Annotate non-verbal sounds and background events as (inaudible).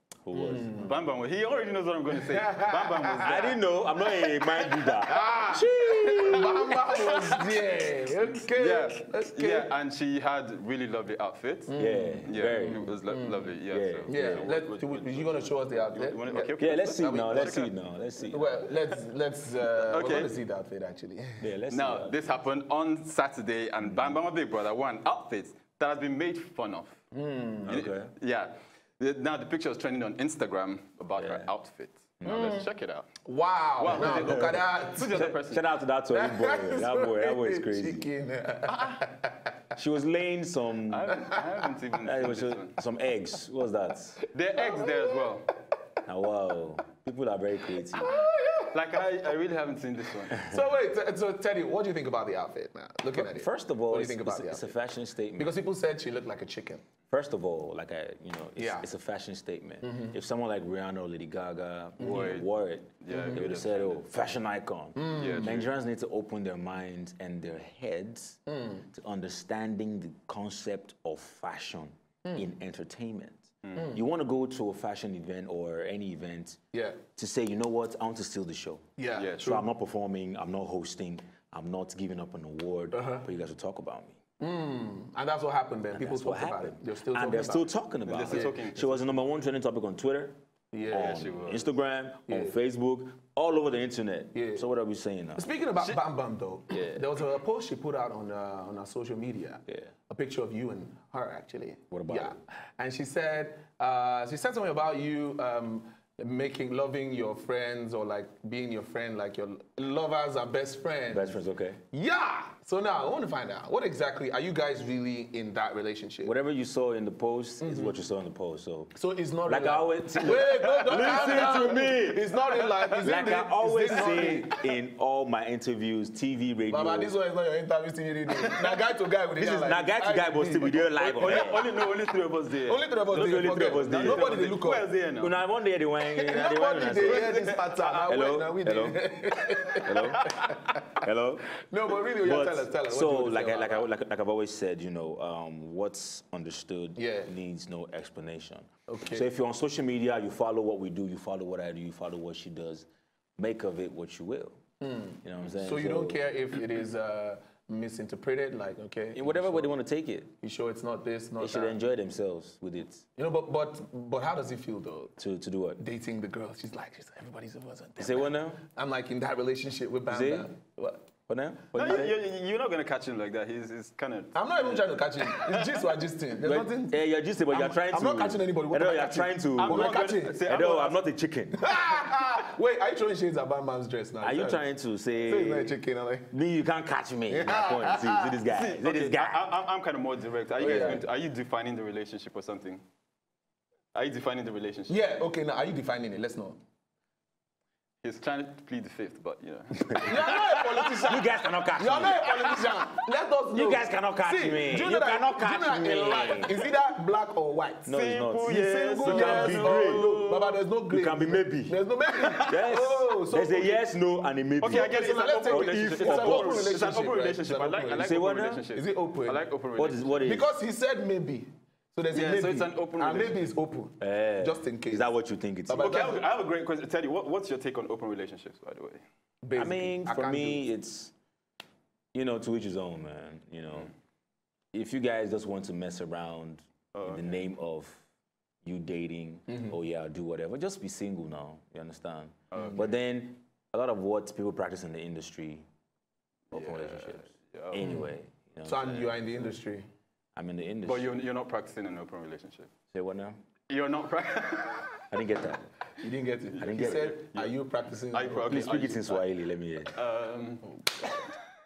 Who was? Bam Bam. was- He already knows what I'm going to say. (laughs) Bam Bam was I didn't know. I'm not a mind reader. Ah, Bam Bam was there. Okay. Yeah, Okay. yeah, and she had really lovely outfits. Yeah, Yeah, very. it was lo- lovely. Yeah, Yeah. so, Yeah. so Let, what- you, what- you gonna show us the outfit? you wanna- Yeah. okay, okay, Yeah, let's see Now we- now. Let's see now. Let's see. Well, let's let's. Uh, Okay. We're gonna see the outfit actually. Yeah, let's. Now, that. this happened on Saturday, and Bam Bam, my big brother, wore an outfit that has been made fun of. Okay. Yeah. The- Now, the picture is trending on Instagram about her Yeah. outfit. Now, let's check it out. Wow. Wow. Now look at that. Who's the other person? Shout out to that Tory boy. (laughs) That boy, that boy is crazy. (laughs) She was laying some, I haven't, I haven't even (laughs) seen was this one. some eggs. What was that? There are eggs there as well. Ah, wow, people are very creative. Like, I, I really haven't seen this one. so wait, so Teddy, what do you think about the outfit now? Looking at it. First of all, what do you it's, think about it's, the it's a fashion statement. Because people said she looked like a chicken. First of all, like I, you know, it's, Yeah. Mm-hmm. it's a fashion statement. If someone like Rihanna or Lady Gaga Wore it. wore it, Yeah, it they would have said, "Oh, fashion icon." Mm. Yeah. Nigerians need to open their minds and their heads Mm. to understanding the concept of fashion Mm. in entertainment. You want to go to a fashion event or any event Yeah. to say, you know what, I want to steal the show. Yeah. Yeah, So I'm not performing, I'm not hosting, I'm not giving up an award, Uh-huh. but you guys will talk about me. And that's what happened then. People That's what talked about happened. it. They're still and talking they're still it. talking about They're still it. talking. She was the number one trending topic on Twitter, Yeah. on she was. Instagram, Yeah. on Facebook, all over the internet. Yeah. So what are we saying now? Speaking about Bam Bam though, Yeah. there was a post she put out on uh, on her social media. Yeah. A picture of you and her actually. What about Yeah. it? And she said uh, she said something about you um, making loving your friends or like being your friend like your lovers are best friends. Best friends, okay. Yeah. So now I want to find out what exactly are you guys really in that relationship? Whatever you saw in the post is mm-hmm. what you saw in the post. So So it's not Like real I life. always- (laughs) Wait, no, don't Listen to me. It's not in life. It's like in I the- always it's in say the- in all my interviews, TV, radio. Baba, this one is not your interview still radio. Now guy to guy with this the is guy not guy to guy, but still we do it live on Only, only, no, only three of us there. Only three of us Only dey, three of us Now dey. Nobody dey look Who up. else there now? Una one day they want, they want Nobody to hear this pattern. Now Hello? we Hello? dey. hello, (laughs) hello. No, but really, yeah, But tell us, tell us. so, you want to like, I, like, I, like, like, I've always said, you know, um, what's understood Yeah. needs no explanation. Okay. So if you're on social media, you follow what we do, you follow what I do, you follow what she does. Make of it what you will. You know what I'm saying? So you don't care if it is uh, misinterpreted, like okay, In whatever way they want to take it, you sure it's not this, not they should that. enjoy themselves with it. You know, but but but how does it feel though? To, to do what? Dating the girl, she's like, she's everybody's a was Say what now? I'm like in that relationship with Bam See? Bam. What? What now? No, you, you say? you, you're not going to catch him like that. He's, he's kind of. I'm not even trying to catch him. It's just what just There's But- nothing. Yeah, you're just, but you're I'm- trying I'm not catching anybody. What I know am I you're trying to. I'm I'm not not catching. say, I I'm not- a chicken. (laughs) Wait, are you throwing shades at Bam Bam's dress now? Are you trying to say? Say he's not a chicken. I'm like, Me, you can't catch me. is my point. See, see this guy. See, Okay, this guy. I, I, I'm kind of more direct. Are you, Oh, guys yeah. going to, are you defining the relationship or something? Are you defining the relationship? yeah, okay. Now, are you defining it? Let's know. He's trying to plead the fifth, but you know. (laughs) You're not a politician. you guys cannot catch You're me. not a politician. Let us know. You guys cannot catch See, me. Do you, You know that, cannot do you know catch me. life, Is either black or white? No, it's not. Simple, It's yes, Single it can yes be gray. no. Baba, there's no gray. It can be maybe. There's no maybe. Yes. Oh, so There's a yes, no, and a maybe. Okay, I get it. so It's an let's open take it. relationship. It's It's an an open open relationship. It's an open relationship, relationship. I like, I like Say open what now? relationships. Is it open? I like open relationship. What is what is? Because he said maybe. So there's Yeah, a maybe. so it's an open And maybe relationship. it's open. Eh, just in case. Is that what you think it's? Baba, Okay, I have, I have a great question. Teddy, what, what's your take on open relationships, by the way? I Basically. mean, for can't me, it. it's you know to each his own, man. You know, if you guys just want to mess around in the name of you dating, oh yeah, I'll do whatever. Just be single now. You understand? But then a lot of what people practice in the industry, open relationships. yeah. Anyway, you know, So and you are in the industry. I'm in the industry. But you're, you're not practicing an open relationship. Say what now? You're not practicing. (laughs) I didn't get that. You didn't get it. I didn't he get said, it. "Are you practicing?" Are you pro- Please speak are it you- in Swahili. Let me hear. it. Um,